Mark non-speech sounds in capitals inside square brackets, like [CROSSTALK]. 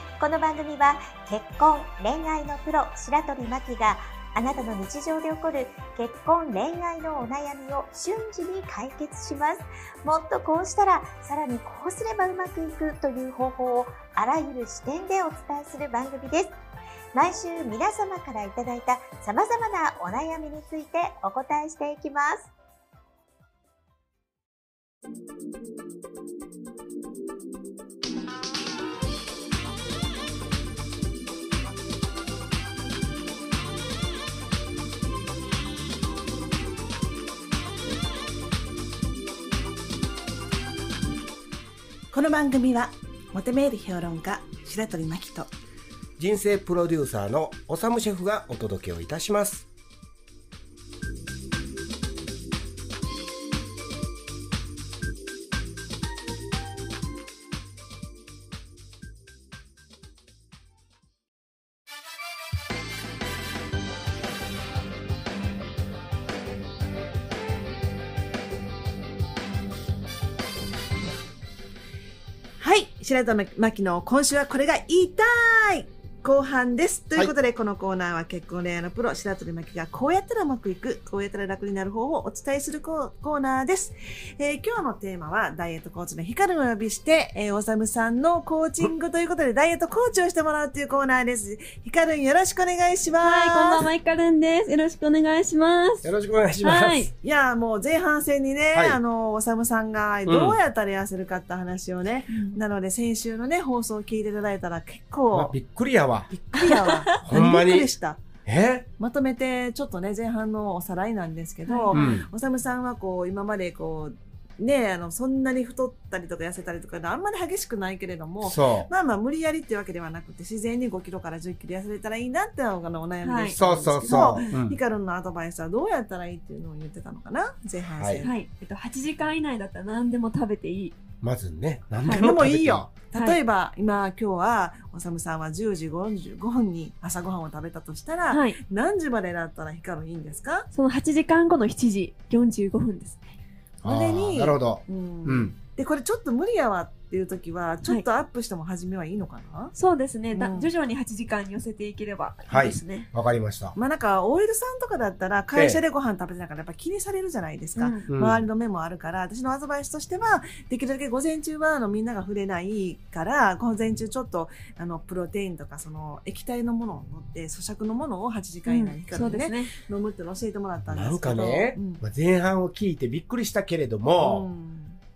この番組は結婚恋愛のプロ白鳥真希があなたの日常で起こる結婚恋愛のお悩みを瞬時に解決しますもっとこうしたらさらにこうすればうまくいくという方法をあらゆる視点でお伝えする番組です毎週皆様からいただいた様々なお悩みについてお答えしていきますこの番組はモテメール評論家白鳥真希と人生プロデューサーのおさむシェフがお届けをいたしますはい白鳥真希の今週はこれが言いたい後半ですということで、このコーナーは結婚恋愛のプロ白鳥真希がこうやったらうまくいくこうやったら楽になる方法をお伝えするコーコーナーです、えー今日のテーマはダイエットコーチのヒカルをお呼びして、えー、おさむさんのコーチングということでダイエットコーチをしてもらうというコーナーですヒカルよろしくお願いしますはい、こんばんは、いかるんです。よろしくお願いします。よろしくお願いします、はいいやーもう前半戦にね、はいあのおさむさんがどうやったら痩せるかって話をね、なので先週のね放送を聞いていただいたら結うわ構びっくりやわびっくりやわ [LAUGHS] ほんまにびっくりしたえ、まとめてちょっとね前半のおさらいなんですけど、はういん、おさむさんはこう今までこうねあのそんなに太ったりとか痩せたりとかあんまり激しくないけれどもそまあまあ無理やりっていうわけではなくて自然に5キロから10キロ痩せれたらいいなっていうのがあのお悩みうでいしたんそうですけど、そうそう、うんヒカルンのアドバイスはどうやったらいいっていうのを言ってたのかな前半戦、はい、えっと、8時間以内だったら何でも食べていい。まずね何ででも食もべていいよ。はい例えば、今、今日は、おさむさんは10時45分に朝ごはんを食べたとしたら、はい、何時までだったら光るいいんですかその8時間後の7時45分ですね。までにあーなるほどうんうんで、これちょっと無理やわっていう時は、ちょっとアップしても初めはいいのかな、そうですね、だうん徐々に8時間に寄せていければいいはいですね。わかりました、まあなんか、OL さんとかだったら、会社でご飯食べてたからやっぱ気にされるじゃないですか。うんうん周りの目もあるから、私のアドバイスとしては、できるだけ午前中は、あの、みんなが触れないから、午前中ちょっと、あの、プロテインとか、その、液体のものを飲って、咀嚼のものを8時間以内に光そうるですね、ね。飲むっていうのを教えてもらったんですなけど。んかね、うんまあ前半を聞いてびっくりしたけれどうも、ん